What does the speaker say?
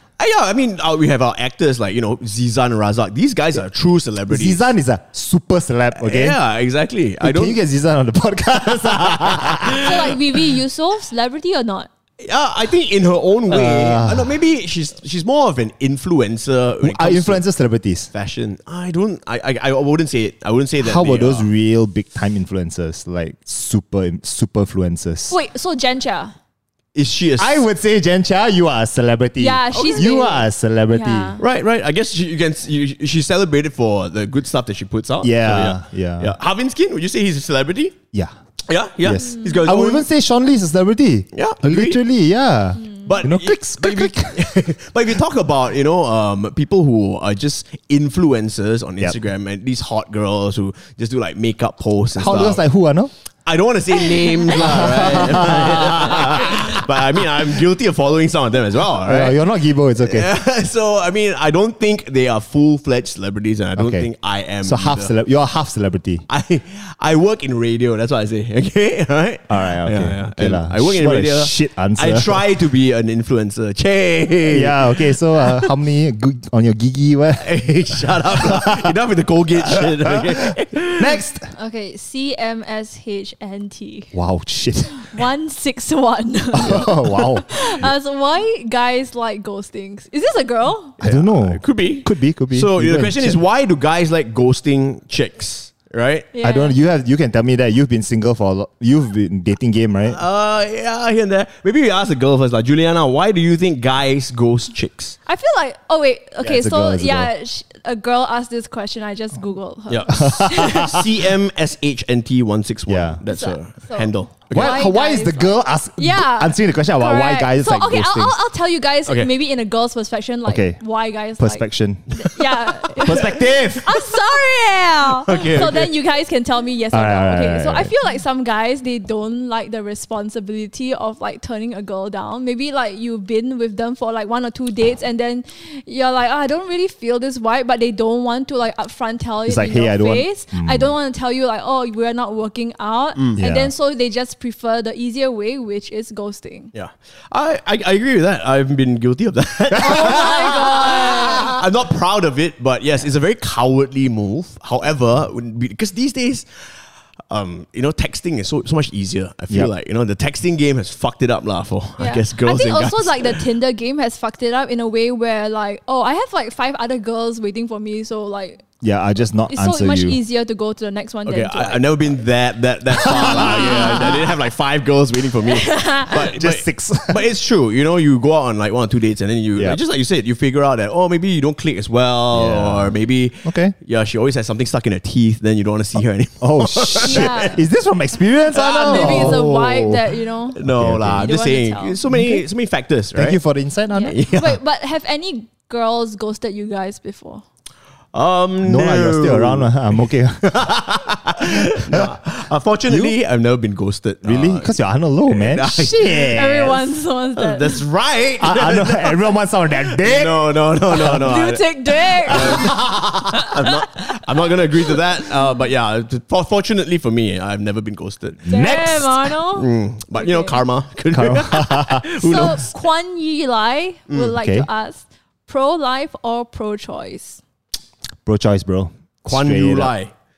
Uh, yeah, I mean, uh, we have our actors like you know Zizan Razak. These guys are true celebrities. Zizan is a super celeb. Okay, Yeah, exactly. I Can don't. you get Zizan on the podcast? So like Vivi Yusof, celebrity or not? Uh, I think in her own way. Uh. I know maybe she's she's more of an influencer. When it Are comes to influencer celebrities? fashion? I don't. I, I I wouldn't say it. I wouldn't say that. How about they those are. real big time influencers, like super super influencers? Wait, so Gencha. Is she a? s- I would say Jen Chia, you are a celebrity. Yeah, she's you big. are a celebrity. Yeah. Yeah. Right, right. I guess she, you can. s- You, she's celebrated for the good stuff that she puts out. Yeah, So, yeah. yeah. Harvinskin, would you say he's a celebrity? Yeah, yeah. Yes. He's got. his I would even own- say Sean Lee is a celebrity. Yeah, agree. Hmm. Literally, yeah. But You know, i- clicks, but click, if you- but if you talk about you know um, people who are just influencers on Yep. Instagram and these hot girls who just do like makeup posts. And How stuff. looks like who, I know? I don't want to say names, lah, right? but I mean, I'm guilty of following some of them as well, Uh, right? you're not Gibo, it's okay. so I mean, I don't think they are full fledged celebrities, and I don't Okay. think I am. So half celeb either. you're a half celebrity. I I work in radio. That's what I say. Okay, all right. All right, okay. Okay And lah. I work in What a radio. shit answer. I try to be an influencer. Che. Yeah, okay. So uh, how many good on your gigi? What? Hey, shut up. lah. Enough with the Colgate shit. Okay. Next. Okay, CMSHNT. Wow, shit. Oh, 161. wow. As why guys like ghostings? Is this a girl? I don't know. Could be. Could be, could be. So You the go and question is, check. why do guys like ghosting chicks? Right. I don't. You have. You can tell me that you've been single for. a lo- You've been dating game, right? Uh, yeah, here and there. Maybe we ask the girl first, like Juliana. Why do you think guys ghost chicks? I feel like oh wait okay it's a so girl, it's a yeah sh- a girl asked this question I just googled her Yeah, C M S H N T one six Yeah. one. That's So- her so- handle. Why, Why why, is the guys girl ask, Yeah. answering the question about why Correct. guys so, like okay, those I'll, things? I'll, I'll tell you guys Okay. maybe in a girl's perspective, like Okay. why guys Perspection. like yeah. Perspective. I'm sorry. Okay, So okay. then you guys can tell me yes or no. Alright, alright, okay. so alright, I feel like some guys they don't like the responsibility of like turning a girl down. Maybe like you've been with them for like one or two dates, and then you're like, oh, I don't really feel this vibe, but they don't want to like upfront tell It's it like, in "Hey, your I don't want- Mm. face. I don't want to tell you like, oh, we're not working out, and Yeah. then so they just prefer the easier way, which is ghosting. Yeah, I, I I agree with that. I've been guilty of that. oh my god. I'm not proud of it, but yes, it's a very cowardly move. However, when- because these days, um, you know, texting is so so much easier. I feel Yep. like you know the texting game has fucked it up, lah. For I Yeah. guess girls I think and also guys. like the Tinder game has fucked it up in a way where like oh I have like five other girls waiting for me so like yeah, I just not it's answer so much you. easier to go to the next one Okay, than to, I, like- I've never been that that that far. lah. yeah, I didn't have like five girls waiting for me, but Just but- six. but it's true. You know, you go out on like one or two dates, and then you Yeah. just like you said, you figure out that oh maybe you don't click as well, Yeah. or maybe Okay. yeah, she always has something stuck in her teeth. Then you don't want to see her anymore. Oh shit! Yeah. Is this from experience? I Ah, know. maybe it's a Oh. vibe that you know No okay. lah, I'm You just don't want to saying. tell. So many so many factors. Thank right? you for the insight, Anna. yeah. Wait, but have any girls ghosted you guys before um, No, no, lah, you're still around. lah. I'm okay. Unfortunately, I've never been ghosted. really? Uh, Because you're Anna low, man. nah. Shit. everyone someone's that Oh, that's right. Ah, Arnold- everyone wants some of that dick. Uh, no, no, no, no, no. you I- take dick Uh, I'm not. I'm not gonna agree to that. Uh, but yeah, for, fortunately for me, I've never been ghosted. damn Arnold But you know, Okay. karma. Could so Quan Yi Lai Mm, would like okay. to ask pro life or pro choice Pro choice, bro. Quan Straight Yu up. Lai,